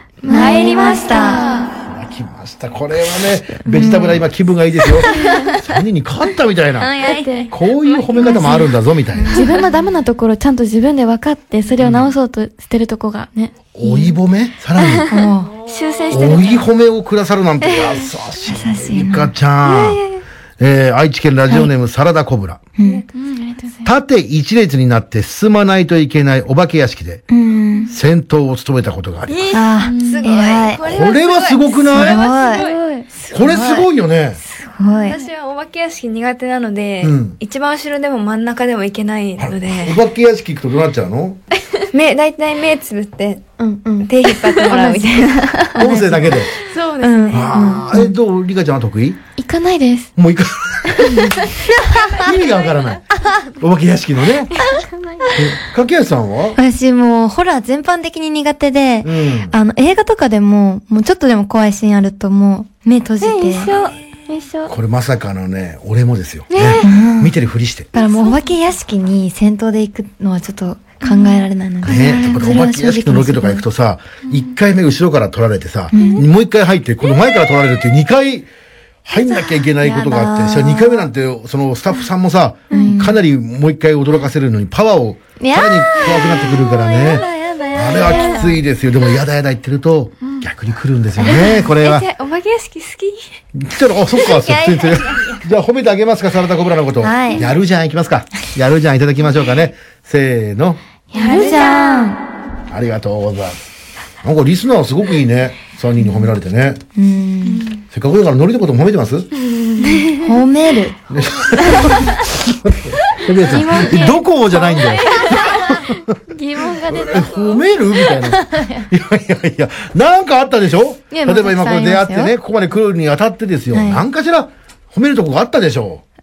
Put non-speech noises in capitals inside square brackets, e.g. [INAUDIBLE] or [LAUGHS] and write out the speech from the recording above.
[LAUGHS] 参りました。来ました。これはね、ベジタブラ今気分がいい [LAUGHS] ですよ。3人に勝ったみたいな。だって、こういう褒め方もあるんだぞみたいな。自分のダメなところをちゃんと自分で分かって、それを直そうとしてるとこがね、追い褒めさらに。修正してる。追い褒めをくださるなんて優しい。ゆかちゃん。えー、愛知県ラジオネーム、サラダコブラ。縦一列になって進まないといけないお化け屋敷で、うん。先頭を務めたことがあります。ああ、すごい。偉いここれはすごくないすごい。これすごいよね。すごい。私はお化け屋敷苦手なので、うん一番後ろでも真ん中でも行けないので、お化け屋敷行くとどうなっちゃうの [LAUGHS] 目、大体目つぶって、うんうん。手引っ張ってもらう [LAUGHS] みたいな。音声だけで。そうですね。あーえ、どうリカちゃんは得意行かないです。もう行かない。意味がわからない。お化け屋敷のね。えかけやしさんは私もうホラー全般的に苦手で、うん。あの、映画とかでも、もうちょっとでも怖いシーンあると、もう、目閉じて。だ一緒。これまさかのね、俺もですよ。ね見てるふりして。からもう、お化け屋敷に先頭で行くのはちょっと考えられないので。ね、やっぱりお化け屋敷のロケとか行くとさ、1回目後ろから取られてさ、もう1回入って、この前から取られるっていう2回入んなきゃいけないことがあって、そしたら2回目なんて、そのスタッフさんもさ、かなりもう1回驚かせるのにパワーを、さらに怖くなってくるからね。あれはきついですよ。でも、やだやだ言ってると、逆に来るんですよね、これ [LAUGHS] は。お化け屋敷好き来たら、あ、そっか、そっちに。じゃあ、褒めてあげますか、サラダコブラのこと。はいやるじゃん、行きますか。やるじゃん、いただきましょうかね。せーの。やるじゃん。ありがとうございます。なんかリスナーすごくいいね。3人に褒められてね。せっかくだからノリのことも褒めてます [LAUGHS] 褒める。褒めてますどこをじゃない [LAUGHS] んだよ。疑問が出え褒めるみ [LAUGHS] たいな。いやいやいや、なんかあったでしょい例やえばまあ今こたくさんありれ出ま会っすよてね、ここまで来るにあたってですよ。はいなんかしら褒めるとこがあったでしょ